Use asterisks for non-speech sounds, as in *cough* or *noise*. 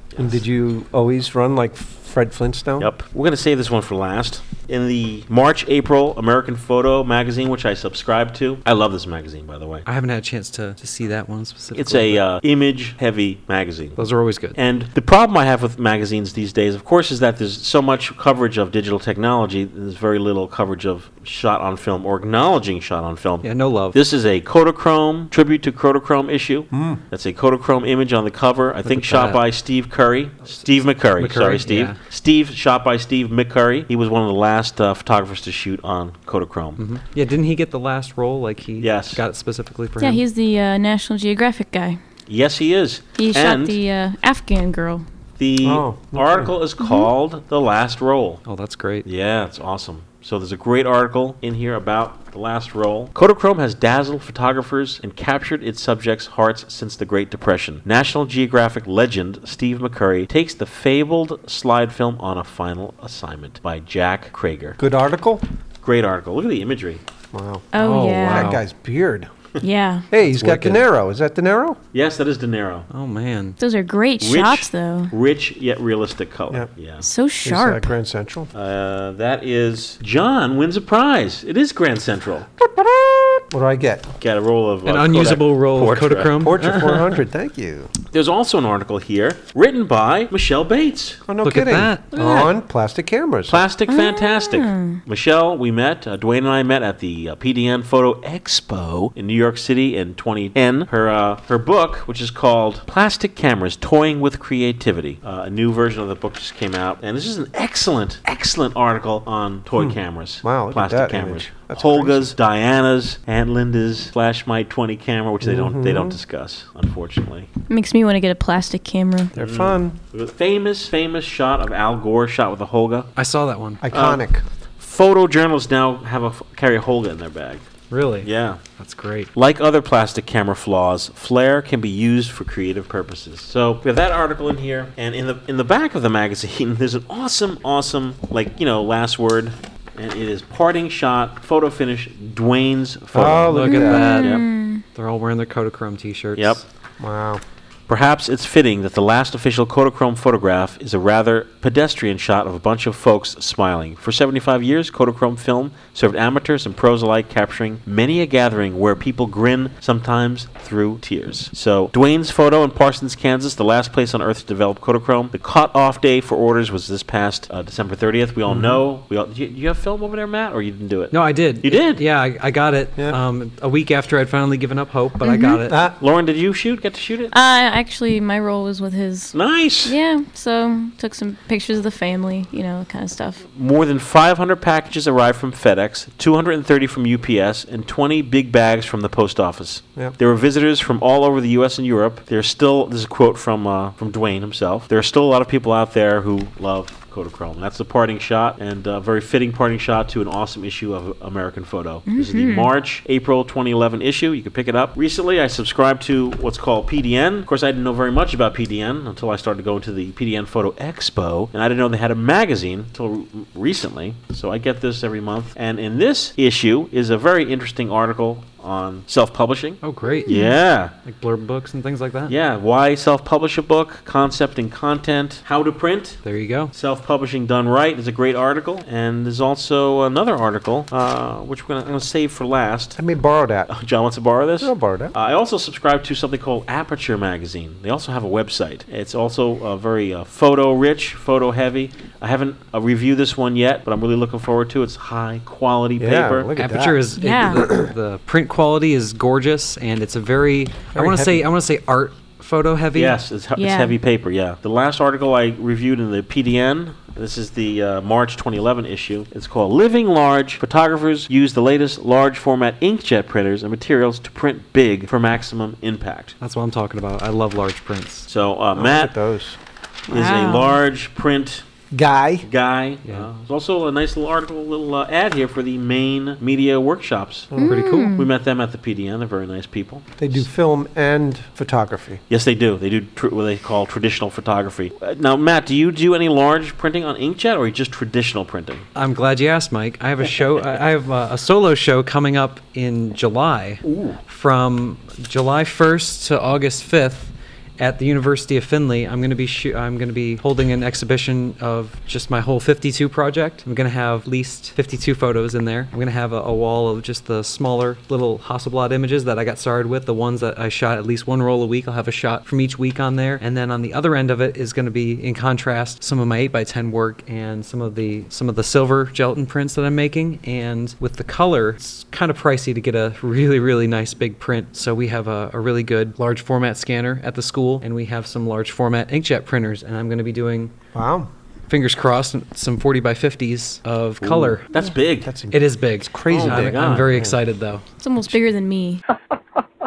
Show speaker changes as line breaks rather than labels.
And did you always run like Fred Flintstone?
Yep. We're gonna save this one for last. In the March April American Photo magazine, which I subscribe to, I love this magazine by the way.
I haven't had a chance to, to see that one specifically.
It's a
but
uh, image heavy magazine.
those are always good.
And the problem I have with magazines these days, of course, is that there's so much coverage of digital technology, there's very little coverage of shot on film or acknowledging shot on film.
yeah, no love.
This is a Kodachrome tribute to Kodachrome issue. That's a Kodachrome image on the cover. I think
at
shot
that.
by Steve Curry. Steve McCurry.
McCurry,
Sorry, Steve.
yeah.
Steve shot by Steve McCurry. He was one of the last uh, photographers to shoot on Kodachrome.
yeah, didn't he get the last role? Like he
Yes.
got it specifically for
Yeah,
him.
he's the uh, National Geographic guy.
Yes, he is.
He
and
shot the uh, Afghan girl.
the
Oh, okay.
article is called "The Last Roll."
Oh, that's great.
Yeah, it's awesome. So there's a great article in here about the last roll. Kodachrome has dazzled photographers and captured its subjects' hearts since the Great Depression. National Geographic legend Steve McCurry takes the fabled slide film on a final assignment by Jack Krager.
Good article.
Great article. Look at the imagery.
Wow.
Oh,
Oh,
yeah.
That guy's beard.
Yeah.
Hey, he's got De
wicked.
Niro. Is that De Niro?
Yes, that is De Niro.
Oh man.
Those are great
Rich-
shots, though.
Rich yet realistic color.
Yep.
Yeah.
So
He's, uh,
sharp.
Grand Central.
Uh, that is John wins a prize. It is Grand Central.
What do I get?
Got a roll of uh,
An
Kodak
unusable roll of
portrait.
*laughs*
Kodachrome.
Portrait 400. Thank you.
There's also an article here written by Michelle Bates.
Oh, no
Look at
kidding.
that. Look
at
On plastic cameras.
Plastic Fantastic. Michelle, we met, uh, Dwayne and I met at the uh, PDN Photo Expo in New York City in 2010. Her, uh, her book, which is called Plastic Cameras Toying with Creativity, uh, a new version of the book just came out. And this is an excellent, excellent article on toy cameras.
Hmm. Wow, look at
plastic
that
cameras.
image. That's
Holga's, Diana's, Aunt Linda's Flashmite 20 camera, which they don't they
Mm-hmm.
don't discuss, unfortunately.
Makes me want to get a plastic camera.
They're fun.
The famous, famous shot of Al Gore shot with a Holga.
I saw that one.
Iconic.
Photojournalists now have a carry a Holga in their bag.
Really?
Yeah.
That's great.
Like other plastic camera flaws, flare can be used for creative purposes. So we have that article in *laughs* here, and in the in the back of the magazine, there's an awesome, awesome like you know last word And it is parting shot, photo finish, Dwayne's photo.
Oh, look, at that.
Mm.
Yep.
They're all wearing their Kodachrome t shirts.
Yep.
Wow.
Perhaps it's fitting that the last official Kodachrome photograph is a rather pedestrian shot of a bunch of folks smiling. For 75 years, Kodachrome film served amateurs and pros alike, capturing many a gathering where people grin, sometimes through tears. So, Dwayne's photo in Parsons, Kansas, the last place on earth to develop Kodachrome. The cutoff day for orders was this past uh, December 30th. We all know. We all, do, you, do you have film over there, Matt, or you didn't do it?
No, I did.
You did?
yeah, I, I got it um, a week after I'd finally given up hope, but
Mm-hmm.
I got it.
Lauren, did you shoot? Get to shoot it?
Uh, actually, my role was with his.
Nice.
Yeah, so took some pictures of the family, you know, kind of stuff.
More than 500 packages arrived from FedEx, 230 from UPS, and 20 big bags from the post office.
Yep.
There were visitors from all over the U.S. and Europe. There's still, this is a quote from uh, from Dwayne himself. There are still a lot of people out there who love Kodachrome. That's the parting shot, and a very fitting parting shot to an awesome issue of American Photo. This is the
Mhm.
March, April 2011 issue. You can pick it up. Recently, I subscribed to what's called PDN. Of course, I didn't know very much about PDN until I started going to the PDN Photo Expo, and I didn't know they had a magazine until re- recently. So I get this every month. And in this issue is a very interesting article on self-publishing.
Oh, great.
Yeah.
Like blurb books and things like that.
Yeah, why self publish a book, concept and content, how to print.
There you go.
Self publishing done right is a great article. And there's also another article, uh, which we're gonna, I'm going to save for last. Oh,
I may borrow that.
John wants to borrow this?
I'll borrow that.
I also subscribe to something called Aperture Magazine. They also have a website. It's also uh, very uh, photo rich, photo heavy. I haven't uh, reviewed this one yet, but I'm really looking forward to it. It's high quality paper.
Aperture is it- the, the print quality is gorgeous, and it's a very, I
Very
want to say
heavy.
I want to say art photo heavy.
Yes, it's, he- it's heavy paper. Yeah. The last article I reviewed in the PDN. This is the uh, March 2011 issue. It's called "Living Large: Photographers Use the Latest Large Format Inkjet Printers and Materials to Print Big for Maximum Impact."
That's what I'm talking about. I love large prints.
So uh,
look
Matt
at
is a
Wow.
large print
guy.
Guy. Uh, there's also a nice little article, little uh, ad here for the Maine Media Workshops.
Oh, pretty cool. Mm.
We met them at the PDN. They're very nice people.
They do film and photography.
Yes, they do. They do tr- what they call traditional photography. Uh, now, Matt, do you do any large printing on inkjet, or just traditional printing?
I'm glad you asked, Mike. I have a show. I I have a, a solo show coming up in July, from July 1st to August 5th, at the University of Findlay. I'm going to be shoo- I'm going to be holding an exhibition of just my whole 52 project. I'm going to have at least 52 photos in there. I'm going to have a, a wall of just the smaller little Hasselblad images that I got started with, the ones that I shot at least one roll a week. I'll have a shot from each week on there, and then on the other end of it is going to be in contrast some of my 8x10 work and some of the some of the silver gelatin prints that I'm making. And with the color, it's kind of pricey to get a really really nice big print. So we have a, a really good large format scanner at the school, and we have some large format inkjet printers, and I'm going to be doing.
Wow.
Fingers crossed, some 40 by 50s of
Ooh,
color.
That's big.
That's
it is big. It's
crazy
I'm,
big.
I'm very
Yeah.
excited though.
It's almost bigger than me.